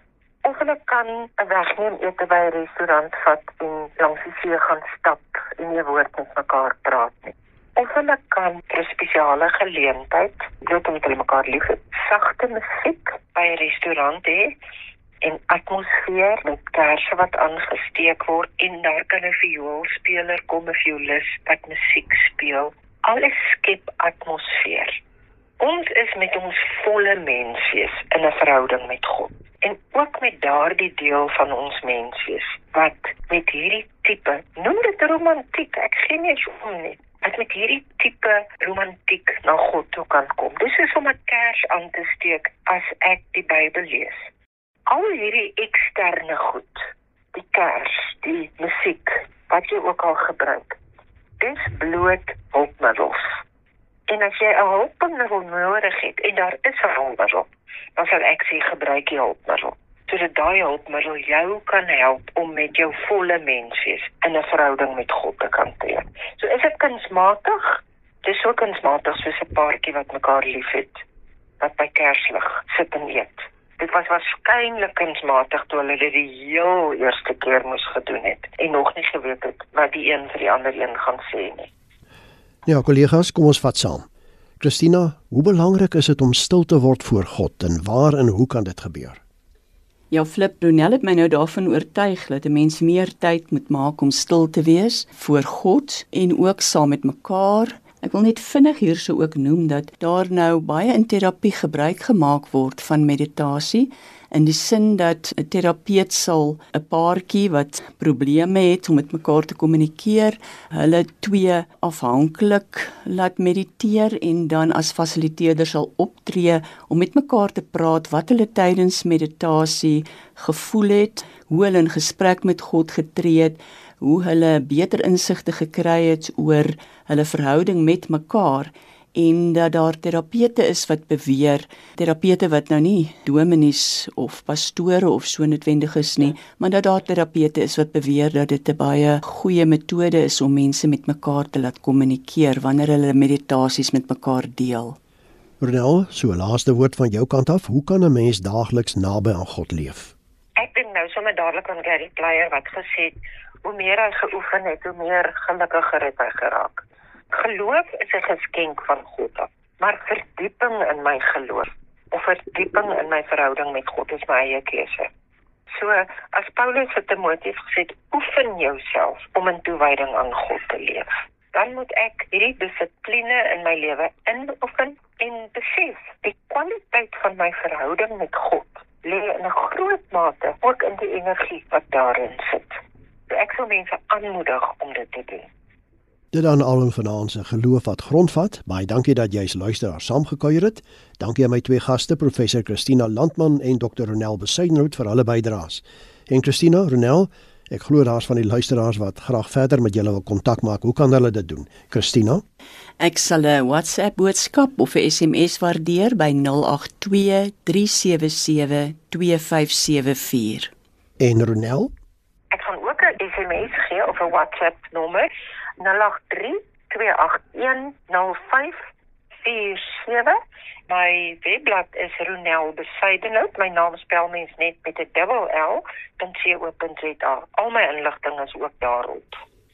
Of hulle kan 'n wegneem ete by 'n restaurant vat en langs die see gaan stap en nie woord met mekaar praat nie. Of hulle kan 'n spesiale geleentheid, bloot omdat hulle mekaar liefhet, sagte musiek by 'n restaurant hê en atmosfeer met kersse wat aangesteek word en daar kan 'n vioolspeler kom 'n violis wat musiek speel. Alles skep atmosfeer. Ons is met ons volle menswees in 'n verhouding met God en ook met daardie deel van ons menswees wat met hierdie tipe noem dit romantiek ek gee nie om nie wat met hierdie tipe romantiek na God toe kan kom. Dis is om 'n kers aan te steek as ek die Bybel lees. Al hierdie eksterne goed, die kers, die musiek, wat jy ook al gebruik, dis bloot hulpmiddels. En as jy 'n hulpmiddel nodig het en daar is 'n hulpmiddel, dan sal ek sê gebruik die hulpmiddel sodat daai hulpmiddel jou kan help om met jou volle menswees in 'n verhouding met God te kan tree. So is dit kunsmatig? Dis so kunsmatig soos 'n paartjie wat mekaar liefhet wat by kerslig sit en eet. Dit was waarskynlik kunsmatig toe hulle dit die heel eerste keer moes gedoen het en nog nie geweet het wat die een vir die ander een gaan sê nie. Ja, kollegas, kom ons vat saam. Christina, hoe belangrik is dit om stil te word voor God en waar en hoe kan dit gebeur? Ja, Flip Brunel het my nou daarvan oortuig dat 'n mens meer tyd moet maak om stil te wees voor God en ook saam met mekaar. Ek wil net vinnig hierso ook noem dat daar nou baie in terapie gebruik gemaak word van meditasie in die sin dat 'n terapeut sal 'n paartjie wat probleme het om met mekaar te kommunikeer, hulle twee afhanklik laat mediteer en dan as fasiliteerder sal optree om met mekaar te praat wat hulle tydens meditasie gevoel het, hoe hulle in gesprek met God getree het, hoe hulle beter insigte gekry het oor hulle verhouding met mekaar en dat daar terapeute is wat beweer terapeute wat nou nie dominees of pastore of so noodwendig is nie maar dat daar terapeute is wat beweer dat dit 'n baie goeie metode is om mense met mekaar te laat kommunikeer wanneer hulle meditasies met mekaar deel. Renel, so laaste woord van jou kant af, hoe kan 'n mens daagliks naby aan God leef? Ek dink nou sommer dadelik aan Gary Player wat gesê het hoe meer hy geoefen het, hoe meer gelukkiger het hy geraak. Geloof is 'n geskenk van God af, maar verdieping in my geloof of verdieping in my verhouding met God is my eie keuse. So, as Paulus vir Timoteus gesê het, oefen jouself om in toewyding aan God te leef. Dan moet ek hierdie dissipline in my lewe inoefen en besef die kwaliteit van my verhouding met God lê in 'n groot mate ook in die energie wat daarin sit. So ek sou mense aanmoedig om dit te doen. Dit dan al in vanaand se geloof wat grondvat. Baie dankie dat jy as luisteraar saamgekuier het. Dankie aan my twee gaste, professor Christina Landman en Dr. Ronel Besuidenhout vir hulle bydraes. En Christina, Ronel, ek glo daar's van die luisteraars wat graag verder met julle wil kontak maak. Hoe kan hulle dit doen? Christina? Ek sal 'n WhatsApp boodskap of 'n SMS waardeer by 082 377 2574. En Ronel? Ek gaan ook 'n SMS gee of 'n WhatsApp nommer 0832810547. My webblad is Ronel Besuidenhout. My naam spel mens net met 'n dubbel L. .co.za. Al my inligting is ook daarop.